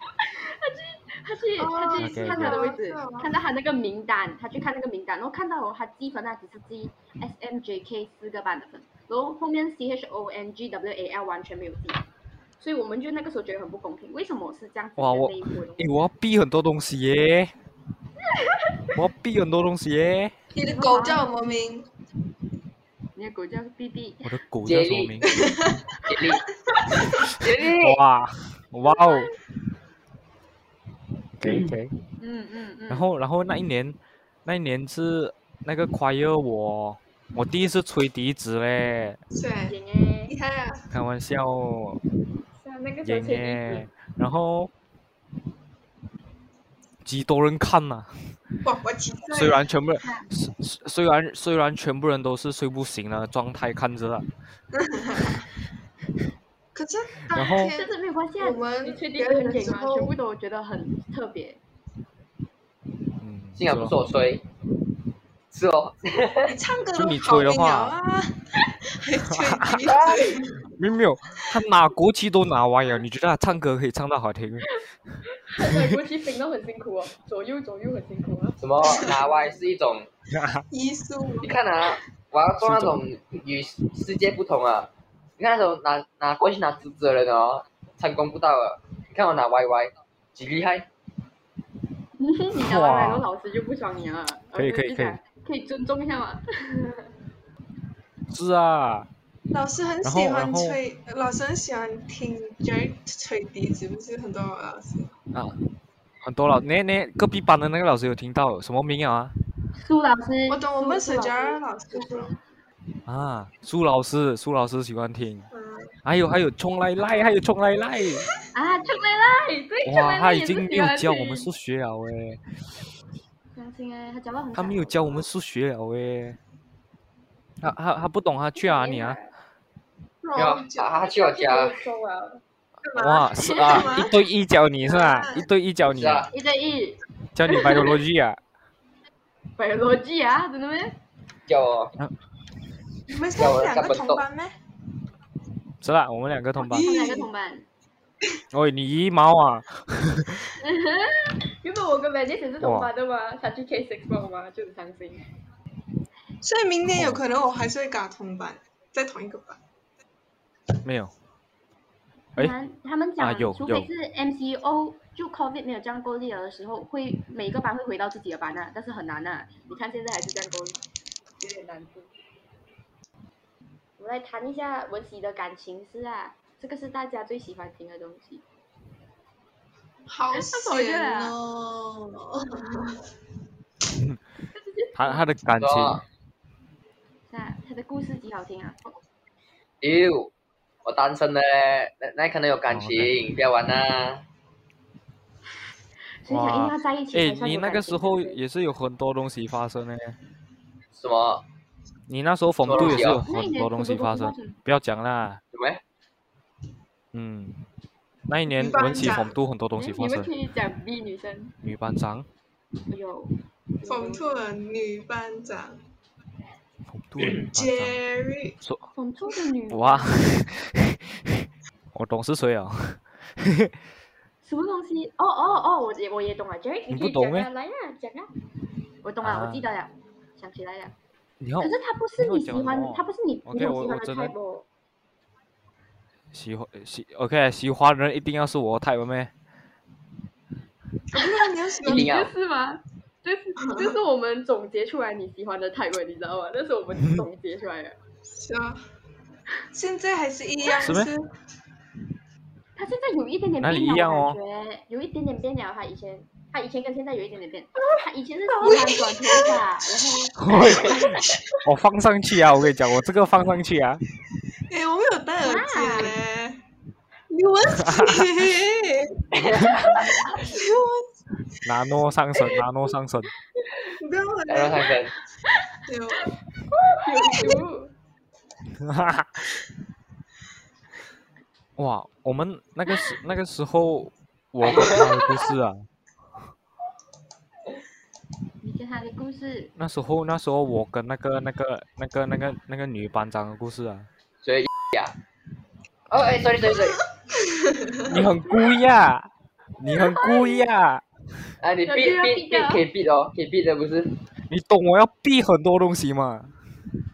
他去他去 OK，OK 看他的位置是哦，看到他那个名单，他去看那个名单，然后看到哦，他记分啊，只是记 S M J K 四个班的分，然后后面 C H O N G W A L 完全没有记，所以我们就那个时候觉得很不公平，为什么是这样子哇的我哎内幕的 东西？诶，我要避很多东西耶，我要避很多东西耶。你的狗叫什么名？你的狗叫 B B，我的狗叫什么名？杰力，杰力， 哇，哇哦。OK OK。嗯嗯嗯，然后然后那一年，那一年是那个 choir 我我第一次吹笛子嘞，对，姐耶，厉害啊！开玩笑哦。像那个时候耶前一耶，然后几多人看呐、哇，我几虽岁？啊然全部人嗯虽虽虽然虽然全部人都是睡不醒的状态看着啦，可是当然后但天是没有关系啊我，们你确定表会演很的给时吗？候全，部都觉得很特别，嗯，幸好不是是咯我吹，是哦，你唱歌就都你跑吹的音了话啊， 还吹笛子，没有没有，他拿国旗都拿歪 了，你觉得他唱歌可以唱到好听？ 对，国旗飞到很辛苦哦，左右左右很辛苦啊。什么拿歪是一种，艺术你看啊，我要做那种与世界不同啊，你看那种拿拿过去拿竹子的人哦，成功不到了，你看我拿歪歪，几厉害， 你拿完来，然后老师就不爽你了。可以老师就可以讲可以尊重一下嘛。 是啊，老师很然喜后然欢后吹，老师很喜欢听 Jerry 吹笛子，不是很多老师。啊，很多老那那隔壁班的那个老师有听到什么民谣啊？苏老师，我懂，我们苏沈老师佳儿老师说，啊，苏老师，苏老师喜欢听，嗯，还有还有冲来来，还有冲来 来，啊，出来啦！对，出哇，来啦他已也是经没喜有欢教你我们数学了诶，相亲哎，他讲话很他少没有教我们数学了诶，他他他不懂他去哪里啊？？没有啊，他他去我家， 哇，是啊，一对一教你是吧？一对一教你是，啊， 一对一教你 biology 啊， ，biology 啊，真的咩？叫我你们是两个同班咩？是啦，我们两个同班咦。他们两个同班。喂，你姨毛啊？原本我跟 Vanessa 也是同班的嘛，他去 K six 帮我嘛，就很伤心。啊所以明年哦有可能我还是会跟他同班，在同一个班。没有，哎哎，他们讲啊，有除有非是 MCO 就 COVID 没有这样够力了的时候，会每个班会回到自己的班啊，但是很难啊。你看现在还是这样够力，有点难度。我们来谈一下文喜的感情事啊，这个是大家最喜欢听的东西。好讨厌险啊哦！ 他他的感情说啊是啊，他的故事极好听啊。丢，我单身的嘞，那那可能有感哦情，不要玩呐，所以讲一定要在一起哎才，算你有那感个情时候对不对也是有很多东西发生呢。什么你那时候缝度也是有那一很年多东西发生，生。不要讲啦。什么？嗯，那一年女班文琪长缝度很多东西哎你发生们可。以讲 B 女生，女班长，哎呦，冯兔的女班长缝度的女班长， Jerry，讽刺的女，哇， 我懂是谁啊？什么东西？哦哦哦，我也我也懂了，Jerry，你可以不懂讲咩啊，来呀、讲啊，我懂了，啊我记得了，想起来了。你要可是他不是你要你喜讲什欢么，他不是你哦 OK，你我很喜欢我的真 type 的哦。喜欢喜 OK 喜欢人一定要是我泰文咩？我不知道你有什么一定要就是吗？这 是这是我们总结出来你喜欢的 type，你知道吗？那是我们总结出来 的。说，现在还是一样是是咩他现在有一点点哪变里了，一样哦我感觉有一点点变了。他以前他以前跟现在有一点点变，他以前是 喜欢短头发，然后 我放上去啊！我跟你讲，我这个放上去啊！哎、我没有戴耳机啊嘞。刘文 琪，刘文琪拿诺上身，拿诺上身。你不要回哎来让来上身，丢。有有 哇，我们那个时那个时候，我跟他的故事啊，你跟他的故事，那时候那时候我跟那个那个那个那个那个女班长的故事啊，所以呀，哦哎，sorry sorry sorry，你很故意啊，你很故意啊，啊，你有避就要避避避掉可以避的哦，可以避的不是，你懂我要避很多东西嘛？